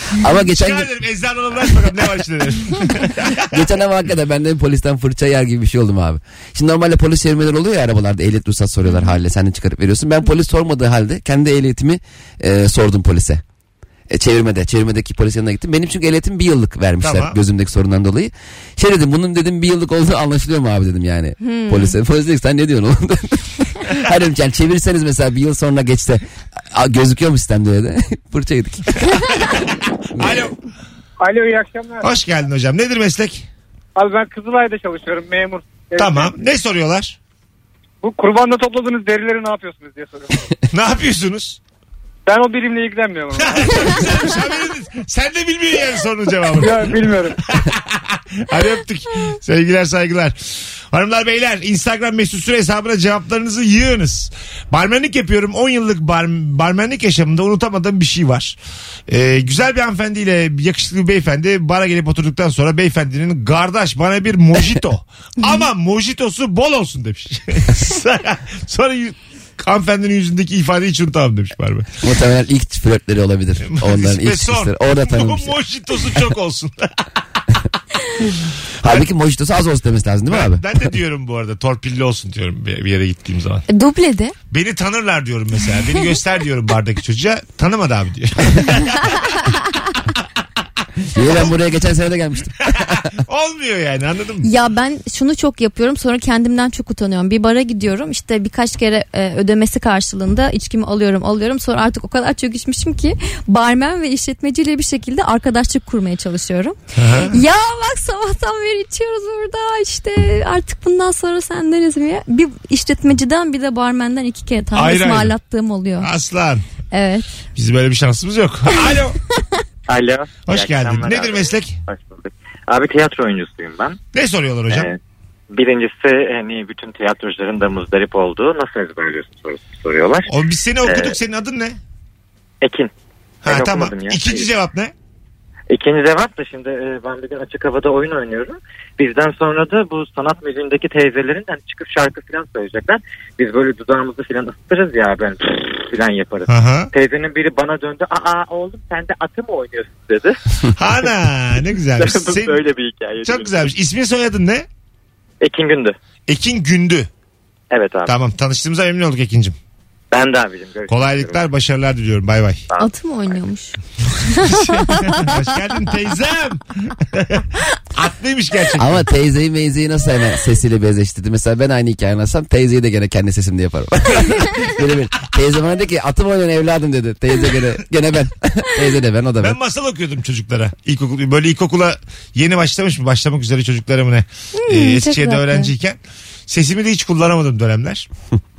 ama geçen Çıkar gün- derim eczan olalım aç bakalım ne var içinde derim. Geçen ama hakikaten ben de polisten fırça yer gibi bir şey oldum abi. Şimdi normalde polis çevirmeleri oluyor ya arabalarda ehliyet ruhsat soruyorlar haliyle sen de çıkarıp veriyorsun. Ben polis sormadığı halde kendi ehliyetimi e, sordum polise. E, çevirmede, çevirmedeki polis yanına gittim. Benim çünkü ehliyetim bir yıllık vermişler Tamam. gözümdeki sorundan dolayı. Şey dedim bunun dedim bir yıllık olduğu anlaşılıyor mu abi dedim yani polise. Polis dedi ki, sen ne diyorsun oğlum dedi. Hayır dedim, yani çevirseniz mesela bir yıl sonra geçse a, gözüküyor mu sistemde öyle de. Fırça yedik. Alo. Alo iyi akşamlar. Hoş geldin hocam. Nedir meslek? Abi ben Kızılay'da çalışıyorum memur. Evet, Tamam. memur. Ne soruyorlar? Bu kurbanda topladığınız derileri ne yapıyorsunuz diye soruyorum. Ne yapıyorsunuz? ben o birimle ilgilenmiyorum. ama. Güzelmiş haberiniz. Sen de bilmiyorsun yani sorunun cevabını. ya bilmiyorum. Hadi öptük. Sevgiler saygılar. Hanımlar beyler Instagram mesut süre hesabına cevaplarınızı yığınız. Barmenlik yapıyorum. 10 yıllık bar, barmenlik yaşamında unutamadığım bir şey var. Ee, güzel bir hanımefendiyle yakışıklı bir beyefendi bara gelip oturduktan sonra beyefendinin kardeş bana bir mojito ama mojitosu bol olsun demiş. sonra y- hanımefendinin yüzündeki ifadeyi hiç unutamam demiş barmen. Muhtemelen ilk flörtleri olabilir. Onların Ve ilk son, çıkışları. Orada tanımışlar. Mojitosu çok olsun. Halbuki mojitosu az olsun demesi lazım değil mi abi? Ben, ben de diyorum bu arada torpilli olsun diyorum bir bir yere gittiğim zaman. E, Dublede. Beni tanırlar diyorum mesela. Beni göster diyorum bardaki çocuğa. Tanımadı abi diyor. Niye ben buraya geçen sene de gelmiştim. Olmuyor yani anladın mı? Ya ben şunu çok yapıyorum sonra kendimden çok utanıyorum. Bir bara gidiyorum işte birkaç kere e, ödemesi karşılığında içkimi alıyorum alıyorum. Sonra artık o kadar çok içmişim ki barmen ve işletmeciyle bir şekilde arkadaşlık kurmaya çalışıyorum. ya bak sabahtan beri içiyoruz burada işte artık bundan sonra sendeniz mi? ya? Bir işletmeciden bir de barmenden iki kere Ayrı tane ayrı. ısmarlattığım oluyor. Aslan. Evet. Bizim böyle bir şansımız yok. Alo. Alo. Hoş İyi geldin. akşamlar Nedir abi. meslek? Hoş bulduk. Abi tiyatro oyuncusuyum ben. Ne soruyorlar hocam? Ee, birincisi hani bütün tiyatrocuların da muzdarip olduğu nasıl ezberliyorsun sorusunu soruyorlar. O, biz seni okuduk. Evet. Senin adın ne? Ekin. Ha e, Ben tamam. okumadım ya. İkinci cevap ne? İkinci cevap da şimdi e, ben bir gün açık havada oyun oynuyorum. Bizden sonra da bu sanat müziğindeki teyzelerin hani çıkıp şarkı falan söyleyecekler. Biz böyle dudağımızı falan ısıtırız ya ben falan yaparız. Aha. Teyzenin biri bana döndü. Aa oğlum sen de atı mı oynuyorsun dedi. Ana ne güzelmiş. Senin- Böyle bir hikaye. Çok güzelmiş. İsmin soyadın ne? Ekin Gündü. Ekin Gündü. Evet abi. Tamam tanıştığımıza memnun olduk Ekin'cim. Ben de abicim. Görüşmek üzere. Kolaylıklar başarılar diliyorum. Bay bay. Atı mı oynuyormuş? Hoş geldin teyzem. Atlıymış gerçekten. Ama teyzeyi meyzeyi nasıl hemen sesiyle benzeştirdi. Mesela ben aynı hikayeyi anlatsam teyzeyi de gene kendi sesimle yaparım. Böyle bir teyze bana dedi ki atım oynayan evladım dedi. Teyze gene, gene ben. teyze de ben o da ben. Ben masal okuyordum çocuklara. İlkokul, böyle ilkokula yeni başlamış mı? Başlamak üzere çocuklara mı ne? Ee, Eskişehir'de tatlı. öğrenciyken. Sesimi de hiç kullanamadım dönemler.